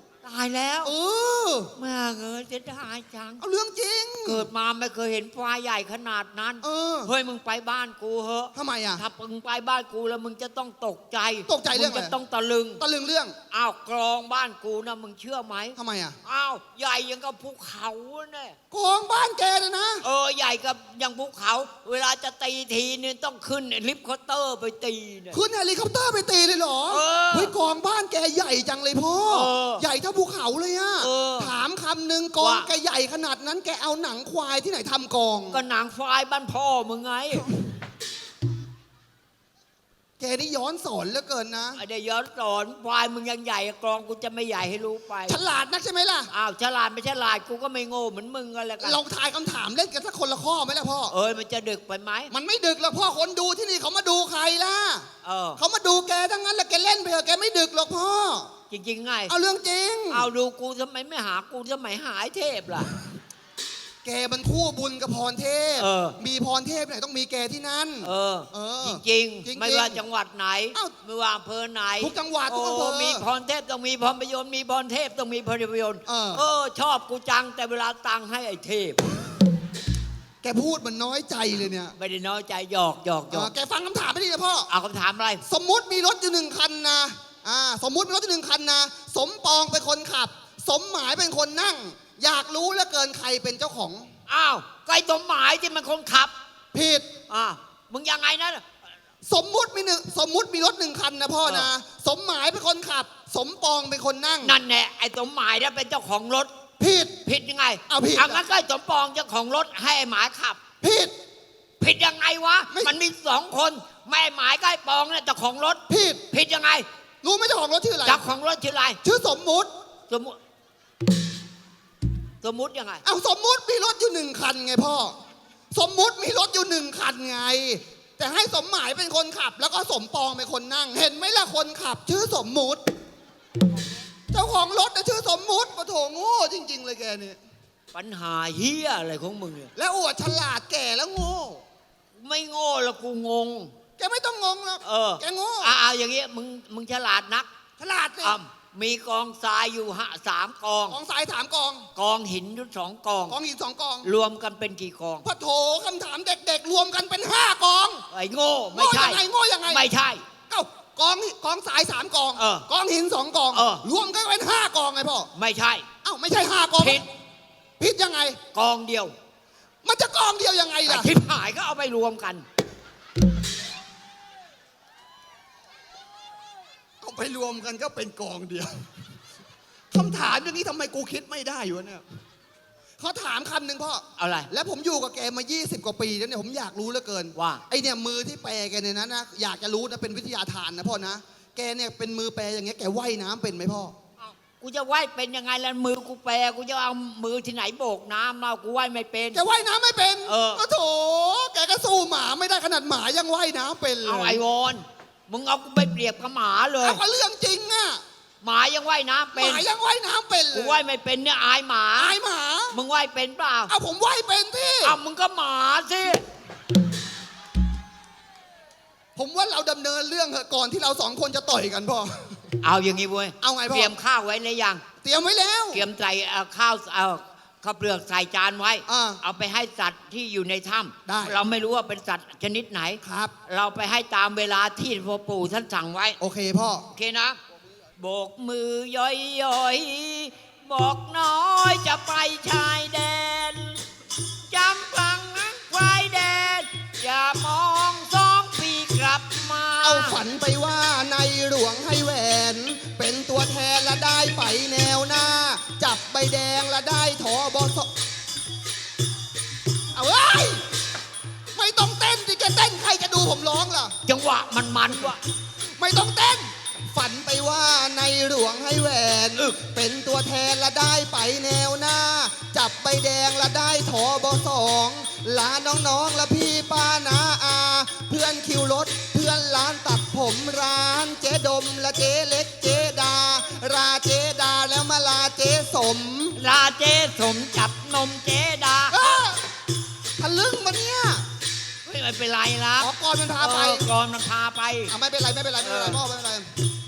ตายแล้วเออแม่เงยจะได้จัง เอาเรื่องจริง เกิดมาไม่เคยเห็นควายใหญ่ขนาดนั้น เออเฮ้ยมึงไปบ้านกูเหอะทำไมอะ ถ้ามึงไปบ้านกูแล้วมึงจะต้องตกใจตกใจเรื่องอะไร มึจะต้องตะลึง ตะลึงเรื่องอ้าวกรองบ้านกูนะมึงเชื่อไหมทำไมอะอ้าวใหญ่ยังกับภูเขาเนี่ยกองบ้านแกเลยนะ เออใหญ่กับอย่างภูเขา เวลาจะตีทีเนี่ยต้องขึ้นลิฟต์เคาน์เตอร์ไปตีเนี่ย ขึ้นเฮลิคอปเตอร์ไปตีเลยเหรอเออเฮ้ยกองบ้านแกใหญ่จังเลยพ่อ เออ ใหญ่เท่าภูเขาเลยอะเออถามคำหนึ่งกองว่า แกใหญ่ขนาดนั้นแกเอาหนังควายที่ไหนทำกอง ก็หนังควายบ้านพ่อมึงไงแกนี่ย้อนสอนเหลือเกินนะ ไอ้เดี๋ยวย้อนสอนควายมึงยังใหญ่กรองกูจะไม่ใหญ่ให้รู้ไป ฉลาดนักใช่ไหมล่ะ อ้าวฉลาดไม่ฉลาดกูก็ไม่โง่เหมือนมึงกันแหละกันลองทายคำถามเล่นกันสักคนละข้อไหมล่ะพ่อ เอ้ยมันจะดึกไปไหมมันไม่ดึกหรอกพ่อคนดูที่นี่เขามาดูใครล่ะ เออเขามาดูแกทั้งนั้นแหละแกเล่นไปเถอะแกไม่ดึกหรอกพ่อ จริงๆไง เอาเรื่องจริง เอาดูกูทำไมไม่หากูทำไมหายเทพล่ะ แกมันคู่บุญกับพรเทพ เออ มีพรเทพไหนต้องมีแกที่นั่น เออ เออจริงจริงๆๆไม่ว่าจังหวัดไหน เอ้าไม่ว่าอำเภอไหนทุกจังหวัดทุกอำเภอโมีพรเทพต้องมีพรประยนต์มีพรเทพต้องมีพรประยนต์เออ เออ ชอบกูจังแต่เวลาตังค์ให้ไอ้เทพ แกพูดมันน้อยใจเลยเนี่ยไม่ได้น้อยใจหยอกหยอกหเอยออกแกฟังคำถามไม่ดีนะพ่อ เอาคำถามอะไร สมมุติมีรถอยู่หนึ่งคันนะ อ่าสมมุติมีรถอยู่หนึ่งคันนะ สมปองเป็นคนขับ สมหมายเป็นคนนั่ง อยากรู้เหลือเกินใครเป็นเจ้าของ อ้าวก็ไอ้สมหมายที่มันคนขับผิด อ่าวมึงยังไงนะสมมุติมีหนึ่งสมมุติมีรถหนึ่งคันนะพ่อนะ สมหมายเป็นคนขับ สมปองเป็นคนนั่ง นั่นแน่ไอ้สมหมายเนี่ยเป็นเจ้าของรถ ผิด ผิดยังไงเอาผิดเอางั้นก็ไอ้สมปองเจ้าของรถให้ไอ้หมายขับ ผิดผผิดยังไงวะ ไม่ มันมีสองคนแม่หมายใกล้ปองเนี่ยเจ้าของรถ ผิด ผิดยังไง รู้ไหมเจ้าของรถชื่ออะไร เจ้าของรถชื่ออะไรชื่อสมมุติ สมมุติสมมุติยังไง เอาสมมุติมีรถอยู่หนึ่งคันไงพ่อ สมมุติมีรถอยู่หนึ่งคันไง แต่ให้สมหมายเป็นคนขับ แล้วก็สมปองเป็นคนนั่ง เห็นไหมล่ะคนขับ ชื่อสมมุติ เจ้าของรถนะชื่อสมมุติปะโถโง่จริง ๆ เลยแกเนี่ยปัญหาเฮียอะไรของมึงเนี่ยแล้วอวดฉลาดแก่แล้วโง่ ไม่โง่แล้วกูงงแก ไม่ต้องงงหรอกเออแกโง่อ่าอย่างเงี้ยมึงมึงฉลาดนักฉลาดสิอะมีกองทรายอยู่หะสามกอง กองสายสามกอง กองหินอยู่สองกอง กองหินสองกอง รวมกันเป็นกี่กองพะโถคำถามเด็กๆ รวมกันเป็นห้ากอง ไอ้โง่ไม่ใช่ โง่ยังไงโง่ยังไงไม่ใช่ เอ้ากองกองสายสามกองเออกองหินสองกองเออรวมกันเป็นห้ากองไงพ่อ ไม่ใช่ เอ้าไม่ใช่ห้ากอง ผิด ผิดยังไง กองเดียว มันจะกองเดียวยังไงไอ้ล่ะทิพหายก็เอาไปรวมกัน ไปรวมกันก็เป็นกองเดียวคำถามอย่างนี้ทำไมกูคิดไม่ได้อยู่วะเนี่ยเขาถามคำหนึ่งพ่อเอาอะไร แล้วผมอยู่กับแกมา 20 กว่าปีแล้วเนี่ยผมอยากรู้เหลือเกินว่า ไอเนี่ยมือที่แปลแกเนี่ยนะนะอยากจะรู้นะเป็นวิทยาทานนะพ่อนะแกเนี่ยเป็นมือแปลอย่างเงี้ยแกว่ายน้ำเป็นไหมพ่อ กูจะว่ายเป็นยังไงแล้วมือกูแปรกูจะเอามือที่ไหนโบกน้ำเรากูว่ายไม่เป็น แกว่ายน้ำไม่เป็นเออโโถแกก็สู้หมาไม่ได้ขนาดหมายังว่ายน้ำเป็นเลยเอาไอวอน มึงเอากูไปเปรียบกับหมาเลย เอาก็เรื่องจริงอะหมายังว่ายน้ำหเป็น มายังว่ายน้ำเป็นเลกูยว่ายไม่เป็นเนี่ยอายหมา อายหมามึงว่ายเป็นเปล่าเอาผมว่ายเป็นที่อ้าวมึงก็หมาสิ ผมว่าเราดำเนินเรื่องเถอะก่อนที่เราสองคนจะต่อยกันพ่อ เอาอย่างงี้เว้ยเอาไงพ่อ เตรียมข้าวไว้เลยยัง เตรียมไว้แล้ว เตรียมใส่เอาข้าวเอา ข้าวเปลือกใส่จานไว้ อ่าเอาไปให้สัตว์ที่อยู่ในถ้ได้ำเราไม่รู้ว่าเป็นสัตว์ชนิดไหน ครับ เราไปให้ตามเวลาที่พ่อปู่ท่านสั่งไว้ โอเคพ่อ โอเคนะ โบกมือย่อยย่อยๆบอกน้อยจะไปชายแดน จำพังนักควายแดน อย่ามองสองปีกลับมา เอาฝันไปว่าในหลวงให้แหวน เป็นตัวแทนและได้ไปแนวหน้า จับใบแดงและได้ถอบอสเอาเอ้ยไม่ต้องเต้นสิจะเต้นใครจะดูผมร้องล่ะ จังหวะมันมันๆว่ะ ไม่ต้องเต้น ฝันไปว่าในหลวงให้แหวนอึก เป็นตัวแทนและได้ไปแนวหน้า จับใบแดงและได้ถอบอสองลาน้องๆและพี่ป้านาอา เพื่อนคิวรถ เพื่อนร้านตัดผมร้าน เจ๊ดมและเจ๊เล็กเจ๊ เจ๊สม ลาเจสมจับนมเจดาเออทะลึ่งมาเนี่ยเฮ้ยไม่เป็นไรนะขอกรมันพาไปเออก่อนมันพาไป เอาไม่เป็นไรไม่เป็นไรไม่เป็นไรเออพ่อไม่เป็นไร